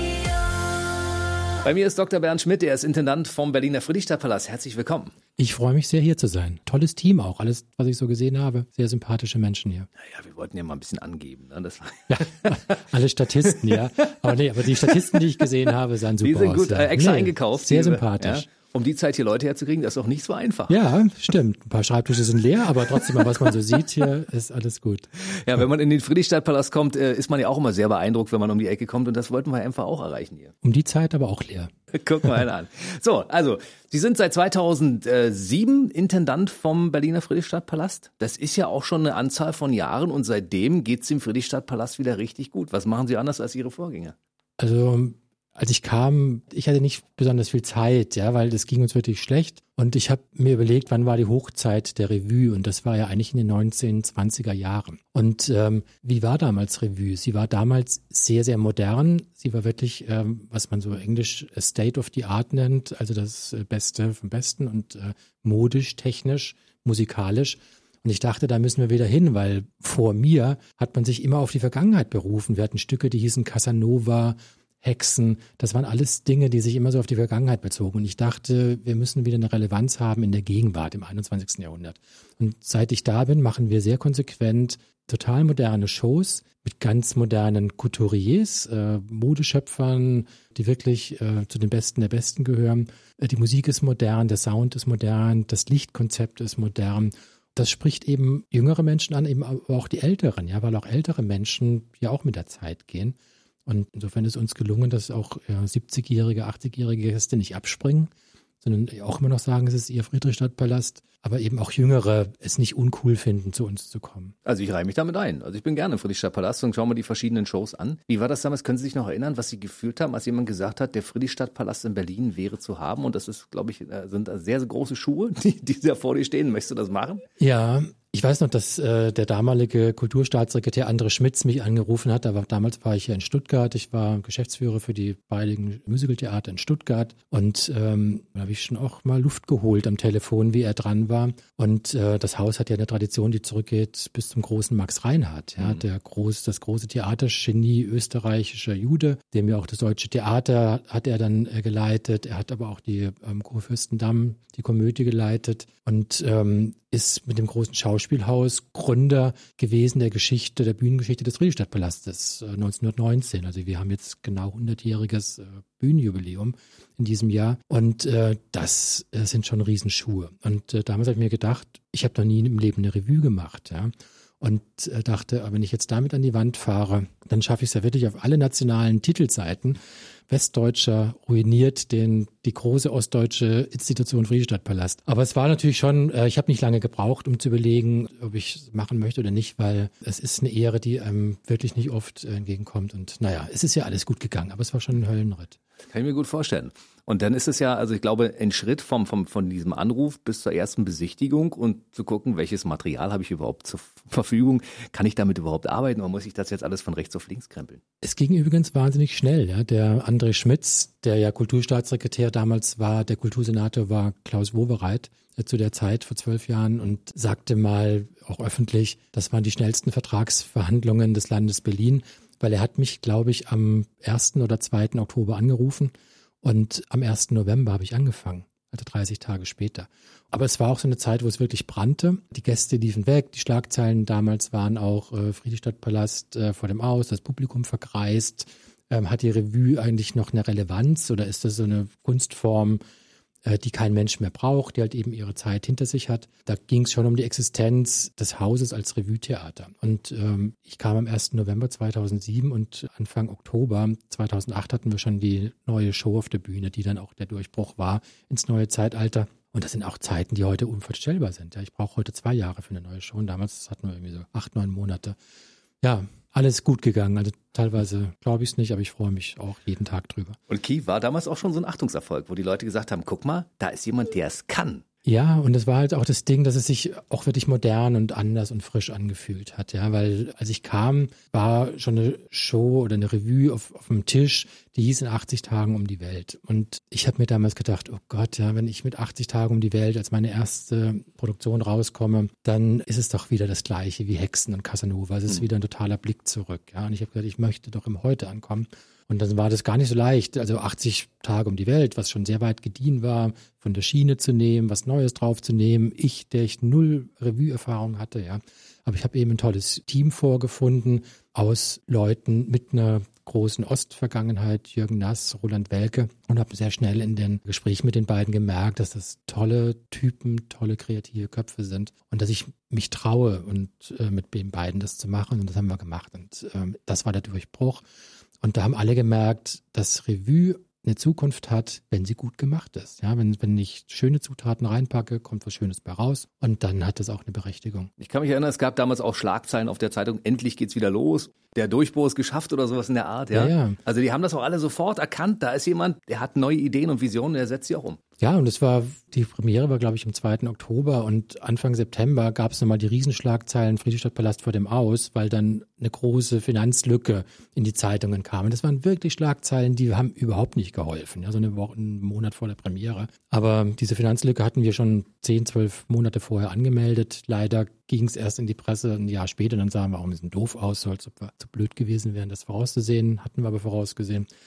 Bei mir ist Dr. Bernd Schmidt, er ist Intendant vom Berliner Friedrichstadtpalast. Herzlich willkommen. Ich freue mich sehr, hier zu sein. Tolles Team auch. Alles, was ich so gesehen habe. Sehr sympathische Menschen hier. Naja, wir wollten ja mal ein bisschen angeben. Ne? Das war ja, alle Statisten, ja. Aber nee, aber die Statisten, die ich gesehen habe, sahen super aus. Die sind gut ja. äh, extra nee, eingekauft. Sehr sympathisch. Ja? Um die Zeit hier Leute herzukriegen, das ist auch nicht so einfach. Ja, stimmt. Ein paar Schreibtische sind leer, aber trotzdem, was man so sieht hier, ist alles gut. Ja, wenn man in den Friedrichstadtpalast kommt, äh, ist man ja auch immer sehr beeindruckt, wenn man um die Ecke kommt und das wollten wir einfach auch erreichen hier. Um die Zeit aber auch leer. Guck mal an. So, also, Sie sind seit 2007 Intendant vom Berliner Friedrichstadtpalast. Das ist ja auch schon eine Anzahl von Jahren und seitdem geht's im Friedrichstadtpalast wieder richtig gut. Was machen Sie anders als Ihre Vorgänger? Also als ich kam, ich hatte nicht besonders viel Zeit, ja, weil das ging uns wirklich schlecht. Und ich habe mir überlegt, wann war die Hochzeit der Revue? Und das war ja eigentlich in den 1920er Jahren. Und ähm, wie war damals Revue? Sie war damals sehr, sehr modern. Sie war wirklich, ähm, was man so englisch State of the Art nennt, also das Beste vom Besten und äh, modisch, technisch, musikalisch. Und ich dachte, da müssen wir wieder hin, weil vor mir hat man sich immer auf die Vergangenheit berufen. Wir hatten Stücke, die hießen Casanova, Hexen, das waren alles Dinge, die sich immer so auf die Vergangenheit bezogen. Und ich dachte, wir müssen wieder eine Relevanz haben in der Gegenwart im 21. Jahrhundert. Und seit ich da bin, machen wir sehr konsequent total moderne Shows mit ganz modernen Couturiers, äh, Modeschöpfern, die wirklich äh, zu den Besten der Besten gehören. Äh, die Musik ist modern, der Sound ist modern, das Lichtkonzept ist modern. Das spricht eben jüngere Menschen an, eben aber auch die älteren, ja, weil auch ältere Menschen ja auch mit der Zeit gehen. Und insofern ist uns gelungen, dass auch 70-jährige, 80-jährige Gäste nicht abspringen, sondern auch immer noch sagen, es ist ihr Friedrichstadtpalast, aber eben auch Jüngere es nicht uncool finden, zu uns zu kommen. Also ich reihe mich damit ein. Also ich bin gerne im Friedrichstadtpalast und schaue mir die verschiedenen Shows an. Wie war das damals? Können Sie sich noch erinnern, was Sie gefühlt haben, als jemand gesagt hat, der Friedrichstadtpalast in Berlin wäre zu haben? Und das ist, glaube ich, äh, sind sehr, sehr große Schuhe, die, die da vor dir stehen. Möchtest du das machen? Ja, ich weiß noch, dass äh, der damalige Kulturstaatssekretär André Schmitz mich angerufen hat. War, damals war ich hier in Stuttgart. Ich war Geschäftsführer für die beiden Musicaltheater in Stuttgart. Und ähm, da habe ich schon auch mal Luft geholt am Telefon, wie er dran war. Und äh, das Haus hat ja eine Tradition, die zurückgeht bis zum großen Max Reinhardt. Ja, mhm. der groß, das große Theatergenie österreichischer Jude, dem ja auch das deutsche Theater hat er dann äh, geleitet. Er hat aber auch die ähm, Kurfürstendamm, die Komödie geleitet und ähm, ist mit dem großen Schauspielhaus Gründer gewesen der Geschichte, der Bühnengeschichte des Friedrichstadtpalastes äh, 1919. Also wir haben jetzt genau 100-jähriges äh, Bühnenjubiläum in diesem Jahr und äh, das äh, sind schon Riesenschuhe. Und äh, damals habe ich mir gedacht, ich habe noch nie im Leben eine Revue gemacht, ja. Und äh, dachte, wenn ich jetzt damit an die Wand fahre, dann schaffe ich es ja wirklich auf alle nationalen Titelseiten Westdeutscher ruiniert den, die große ostdeutsche Institution Friedrichstadtpalast. Aber es war natürlich schon, äh, ich habe nicht lange gebraucht, um zu überlegen, ob ich es machen möchte oder nicht, weil es ist eine Ehre, die einem wirklich nicht oft äh, entgegenkommt. Und naja, es ist ja alles gut gegangen, aber es war schon ein Höllenritt. Kann ich mir gut vorstellen. Und dann ist es ja, also ich glaube, ein Schritt vom, vom, von diesem Anruf bis zur ersten Besichtigung und zu gucken, welches Material habe ich überhaupt zur Verfügung, kann ich damit überhaupt arbeiten oder muss ich das jetzt alles von rechts auf links krempeln? Es ging übrigens wahnsinnig schnell. Ja. Der André Schmitz, der ja Kulturstaatssekretär damals war, der Kultursenator war Klaus Wowereit äh, zu der Zeit vor zwölf Jahren und sagte mal auch öffentlich, das waren die schnellsten Vertragsverhandlungen des Landes Berlin, weil er hat mich, glaube ich, am 1. oder 2. Oktober angerufen und am 1. November habe ich angefangen, also 30 Tage später. Aber es war auch so eine Zeit, wo es wirklich brannte. Die Gäste liefen weg. Die Schlagzeilen damals waren auch äh, Friedrichstadtpalast äh, vor dem Aus, das Publikum verkreist. Ähm, hat die Revue eigentlich noch eine Relevanz oder ist das so eine Kunstform, äh, die kein Mensch mehr braucht, die halt eben ihre Zeit hinter sich hat. Da ging es schon um die Existenz des Hauses als Revue-Theater. Und ähm, ich kam am 1. November 2007 und Anfang Oktober 2008 hatten wir schon die neue Show auf der Bühne, die dann auch der Durchbruch war ins neue Zeitalter. Und das sind auch Zeiten, die heute unvorstellbar sind. Ja, ich brauche heute zwei Jahre für eine neue Show und damals hatten wir irgendwie so acht, neun Monate. Ja, alles gut gegangen. Also teilweise glaube ich es nicht, aber ich freue mich auch jeden Tag drüber. Und Key war damals auch schon so ein Achtungserfolg, wo die Leute gesagt haben, guck mal, da ist jemand, der es kann. Ja, und es war halt auch das Ding, dass es sich auch wirklich modern und anders und frisch angefühlt hat, ja, weil als ich kam, war schon eine Show oder eine Revue auf, auf dem Tisch, die hieß in 80 Tagen um die Welt. Und ich habe mir damals gedacht, oh Gott, ja, wenn ich mit 80 Tagen um die Welt als meine erste Produktion rauskomme, dann ist es doch wieder das Gleiche wie Hexen und Casanova. Es ist mhm. wieder ein totaler Blick zurück, ja. Und ich habe gesagt, ich möchte doch im Heute ankommen. Und dann war das gar nicht so leicht, also 80 Tage um die Welt, was schon sehr weit gediehen war, von der Schiene zu nehmen, was Neues draufzunehmen. Ich, der ich null Revue-Erfahrung hatte, ja. Aber ich habe eben ein tolles Team vorgefunden aus Leuten mit einer großen Ostvergangenheit, Jürgen Nass, Roland Welke, und habe sehr schnell in den Gesprächen mit den beiden gemerkt, dass das tolle Typen, tolle kreative Köpfe sind und dass ich mich traue und äh, mit den beiden das zu machen und das haben wir gemacht und äh, das war der Durchbruch. Und da haben alle gemerkt, dass Revue eine Zukunft hat, wenn sie gut gemacht ist. Ja, wenn, wenn ich schöne Zutaten reinpacke, kommt was Schönes bei raus und dann hat es auch eine Berechtigung. Ich kann mich erinnern, es gab damals auch Schlagzeilen auf der Zeitung, endlich geht's wieder los. Der Durchbruch ist geschafft oder sowas in der Art, ja? ja, ja. Also die haben das auch alle sofort erkannt. Da ist jemand, der hat neue Ideen und Visionen, der setzt sie auch um. Ja, und es war, die Premiere war, glaube ich, am 2. Oktober und Anfang September gab es nochmal die Riesenschlagzeilen Friedrichstadtpalast vor dem Aus, weil dann eine große Finanzlücke in die Zeitungen kam. Und das waren wirklich Schlagzeilen, die haben überhaupt nicht geholfen. Ja, so eine Woche, einen Monat vor der Premiere. Aber diese Finanzlücke hatten wir schon 10, 12 Monate vorher angemeldet. Leider ging es erst in die Presse ein Jahr später. Dann sahen wir auch ein bisschen doof aus, als ob wir zu blöd gewesen wären, das vorauszusehen. Hatten wir aber vorausgesehen.